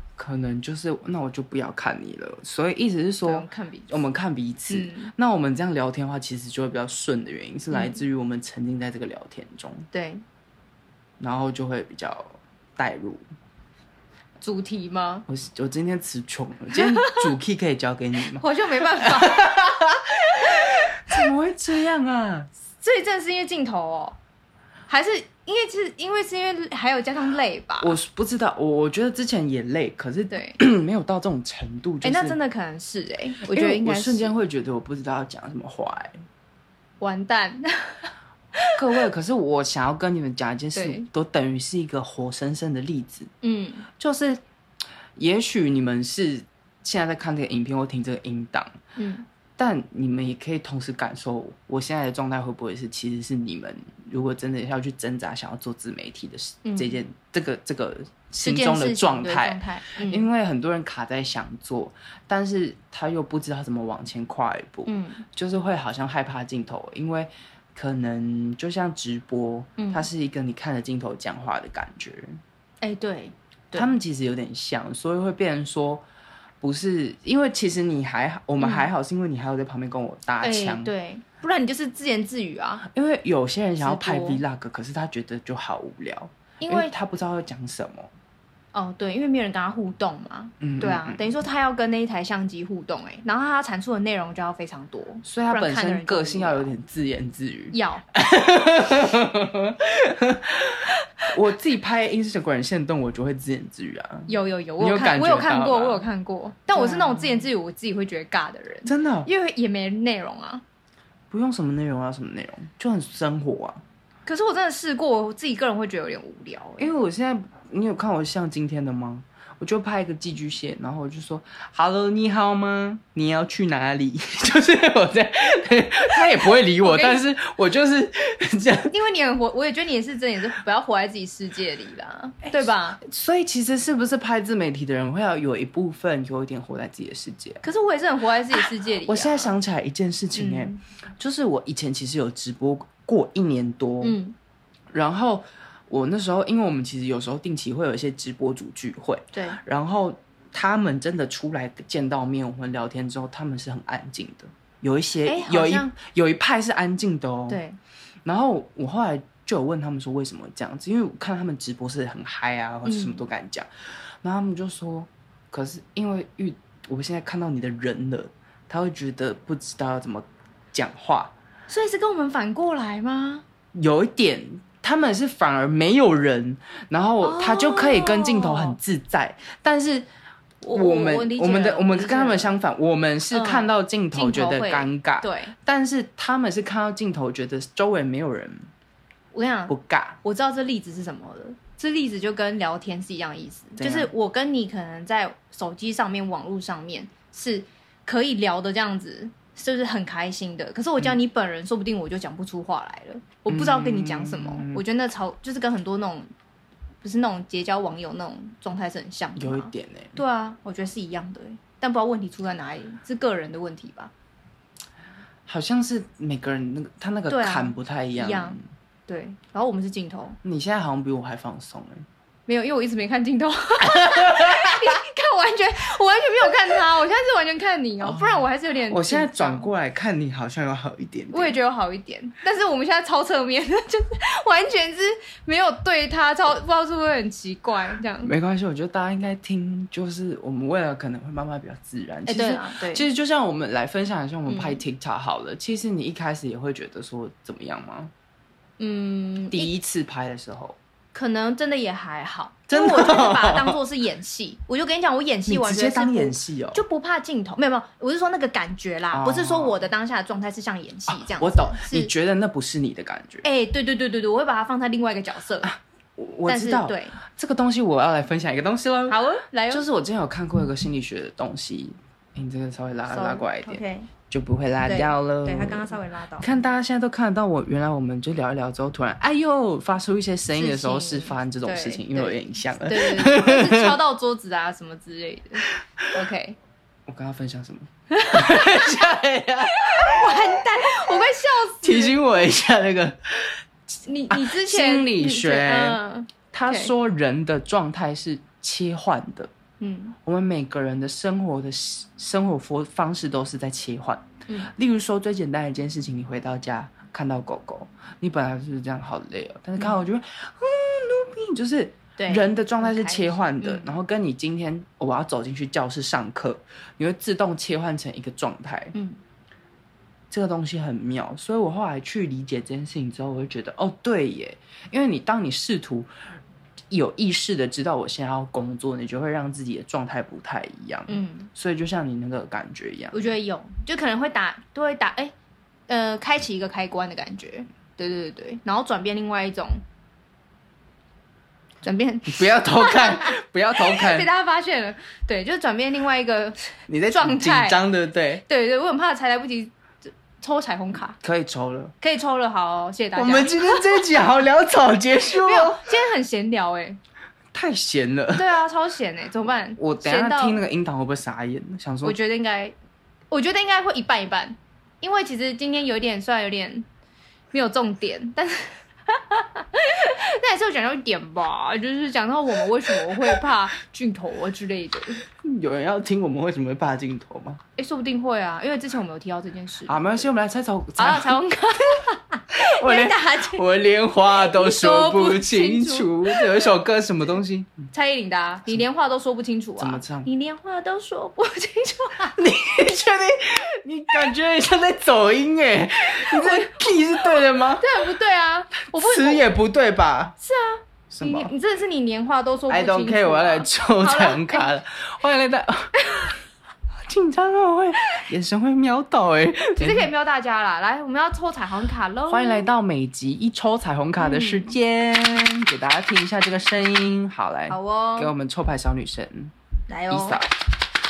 可能就是那我就不要看你了，所以意思是不用说看比我们看彼此，嗯，那我们这样聊天的话，其实就会比较顺的原因是来自于我们沉浸在这个聊天中，对，然后就会比较带入。主题吗？我是我今天词穷了，今天主 key 可以交给你吗？ 我就没办法，怎么会这样啊？所以真的是因为镜头哦，还是因为是因为是因为还有加上累吧？我是不知道，我我觉得之前也累，可是对， 没有到这种程度，就是、哎、那真的可能是哎、我因为觉得应该我是瞬间会觉得我不知道要讲什么话、哎，完 蛋，各位，可是我想要跟你们讲一件事对，都等于是一个活生生的例子，嗯，就是也许你们是现在在看这个影片或听这个音档，嗯，但你们也可以同时感受我现在的状态会不会是，其实是你们如果真的要去挣扎，想要做自媒体的事嗯这件、这个这个这心件中事的情状对态状，态，嗯因为很多人卡在想做，但是他又不知道怎么往前跨一步，嗯就是会好像害怕镜头，因为可能就像直播，嗯它是一个你看着镜头讲话的感觉，哎、对，对他们其实有点像，所以会变成说。不是，因为其实你还好，我们还好，是因为你还有在旁边跟我搭哎、腔、嗯对，不然你就是自言自语啊，因为有些人想要拍直播 vlog，可是他觉得就好无聊，因为他不知道要讲什么。哦对，因为没有人跟他互动嘛，嗯，对啊嗯，嗯等于说他要跟那一台相机互动哎、然后他产出的内容就要非常多，所以他不本然看的身人就个性无聊要有点自言自语。要，我自己拍 Instagram 线动，我就会自言自语啊，有有有，你我有感看，觉我有看到过，吧啊我有看过，但我是那种自言自语，我自己会觉得尬的人，真的因为也没内容啊。不用什么内容啊，什么内容就很生活啊。可是我真的试过，我自己个人会觉得有点无聊、欸，因为我现在，你有看我像今天的吗？我就拍一个寄居蟹，然后我就说：“Hello，你好吗？你要去哪里？” 就是我在， 他也不会理我，我跟你但是我就是这样 因为你很活，我也觉得你是真的也是不要活在自己世界里啦，对吧？所以其哎实是不是拍自媒体的人会要有一部分有一点活在自己的世界？可是我也是很活在自己世界里、啊我现在，想起来一件事情、欸，嗯就是我以前其实有直播过一年多，嗯然后我那时候，因为我们其实有时候定期会有一些直播组聚会，对，然后他们真的出来见到面，我们聊天之后，他们是很安静的，有一些、哎好有一像有一派是安静的哦。。对，然后我后来就有问他们说为什么会这样子，因为我看他们直播是很嗨啊，或者嗯什么都敢讲，然后他们就说，可是因为遇我现在看到你的人了，他会觉得不知道要怎么讲话，所以是跟我们反过来吗？有一点，他们是反而没有人，然后哦他就可以跟镜头很自在，但是。我我们我理解们的了我们理解跟他们了相反，我们是嗯看到镜头镜觉头得会尴尬，嗯对，但是他们是看到镜头觉得周围没有人我跟你讲，不尬，我知道这例子是什么了。这例子就跟聊天是一样的意思，怎就样是我跟你可能在手机上面、网络上面是可以聊的这样子，是不是很开心的？可是我嗯叫你本人，说不定我就讲不出话来了，我不知道跟你讲什么。嗯我觉得那超就是跟很多那种不是那种结交网友那种状态是很像的嘛有一点哎、对啊，我觉得是一样的欸、但不知道问题出在哪里，是个人的问题吧？好像是每个人那个他那个对啊坎不太一样。一样对，然后我们是镜头，你现在好像比我还放松哎、没有，因为我一直没看镜头，你 看完全我完全没有看他，我现在是完全看你哦、哦不然我还是有点。我现在转，过来看你，好像有好一点点。我也觉得有好一点，但是我们现在超侧面， 就是完全是没有对他超，不知道是不是很奇怪这样。没关系，我觉得大家应该听，就是我们未来可能会慢慢比较自然。哎、其对实，啊，对，其实就像我们来分享一下，我们嗯拍 TikTok 好了。其实你一开始也会觉得说怎么样吗？嗯，一第一次拍的时候，可能真的也还好，真的因为我就是把它哦当做是 演戏，我就跟你讲，我演戏你完直全接是当不演戏哦。就不怕镜头，没有没有，我是说那个感觉哦啦，不是说我的当下的状态是像演戏这样子、我懂，是你觉得那不是你的感觉？哎、对对对对对，我会把它放在另外一个角色。我啊我但知是道对，这个东西，我要来分享一个东西喽。好哦，来哦，就是我之前有看过一个心理学的东西，诶你这个稍微拉 Sorry，拉过来一点 OK，就不会拉对掉了。对他刚刚稍微拉 到你。看大家现在都看得到我，原来我们就聊一聊之后，突然哎呦发出一些声音的时候事情是发生这种事情，对因为我有影响了对。对对，对就是敲到桌子啊什么之类的。OK， 我跟他分享什么？ 完蛋，我快笑提醒我一下那个，死你！你之前心理你之前学嗯他说人的状态是切换的，嗯我们每个人的生活的生活方方式都是在切换。嗯，例如说最简单的一件事情，你回到家看到狗狗，你本来是这样好累哦，但是看到我就会，嗯，努比就是对，人的状态是切换的嗯，然后跟你今天我要走进去教室上课，你会自动切换成一个状态，嗯这个东西很妙。所以我后来去理解这件事情之后，我就觉得哦，对耶，因为你当你试图有意识的知道我现在要工作，你就会让自己的状态不太一样。嗯，所以就像你那个感觉一样，我觉得有，就可能会打，都会打，哎、呃，开启一个开关的感觉。对对对对，然后转变另外一种，转变你不要偷 看，不要偷看被，大家发现了，对，就是转变另外一个你在状紧态张对不对？对对，我很怕才来不及抽彩虹卡，可以抽了。可以抽了，好，谢谢大家。我们今天这一集好潦草结束没哦，有，今天很闲聊哎、太闲了。对啊，超闲哎、怎么办？我等一闲下到听那个音档会不会傻眼？想说我觉得应该，我觉得应该会一半一半，因为其实今天有点虽然有点没有重点，但是 那还是有讲到一点吧，就是讲到我们为什么会怕镜头啊之类的，有人要听我们为什么会怕镜头吗？哎、说不定会啊，因为之前我们有提到这件事。好，没关系，我们来猜猜。好了，猜彩虹卡，我连大家 我连话都说不清你说楚。这有一首歌什么东西？蔡依林的、啊，你连话都说不清楚啊！怎么唱你连话都说不清楚啊！ 你确定？你感觉很像在走音哎？ 你这个 key 是对的吗？对不对啊？我不词也不对吧？是啊。什你么？你真的是你连话都说不 I 清楚、啊。 don't care，我要来抽彩虹卡了，我要来带。紧张哦，会眼神会瞄到哎、其实可以瞄哦大家啦。来，我们要抽彩虹卡喽！欢迎来到每集一抽彩虹卡的时间，给大家听一下这个声音。好，来，好哦，给我们抽牌小女神来伊哦莎，，